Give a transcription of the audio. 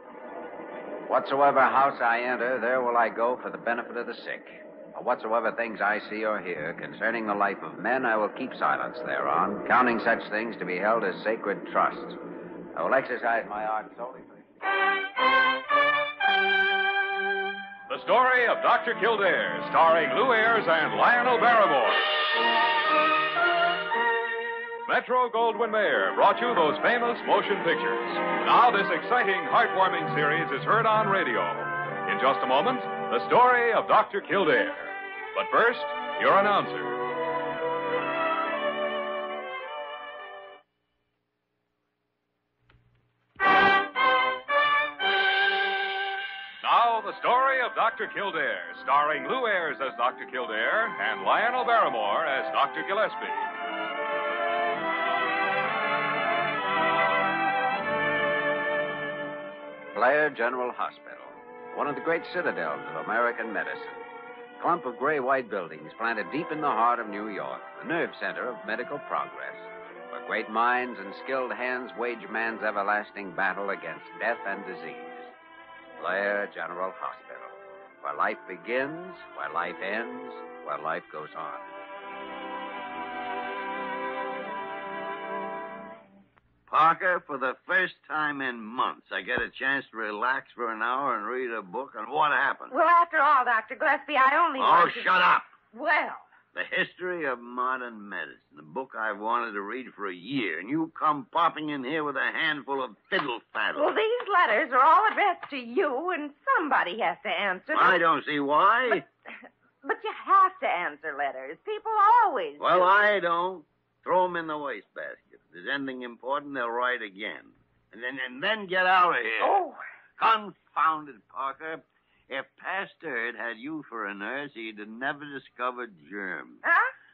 Whatsoever house I enter, there will I go for the benefit of the sick. Whatsoever things I see or hear concerning the life of men, I will keep silence thereon, counting such things to be held as sacred trusts. I will exercise my art solely for. The story of Dr. Kildare, starring Lew Ayres and Lionel Barrymore. Metro Goldwyn Mayer brought you those famous motion pictures. Now, this exciting, heartwarming series is heard on radio. In just a moment, the story of Dr. Kildare. But first, your announcer. Now, the story of Dr. Kildare, starring Lew Ayres as Dr. Kildare and Lionel Barrymore as Dr. Gillespie. Blair General Hospital, one of the great citadels of American medicine. Clump of gray white buildings planted deep in the heart of New York, the nerve center of medical progress, where great minds and skilled hands wage man's everlasting battle against death and disease. Blair General Hospital, where life begins, where life ends, where life goes on. Parker, for the first time in months, I get a chance to relax for an hour and read a book and what happened. Well, after all, Dr. Gillespie, I only oh, to... shut up. Well, The History of Modern Medicine, the book I've wanted to read for a year, and you come popping in here with a handful of fiddle faddle. well, these letters are all addressed to you, and somebody has to answer them. I don't see why. But you have to answer letters. People always Well, do. I don't. Throw them in the wastebasket. If there's anything important, they'll write again. And then, and then get out of here. Oh, Confound it, Parker. If Pasteur had had you for a nurse, he'd have never discovered germs. huh?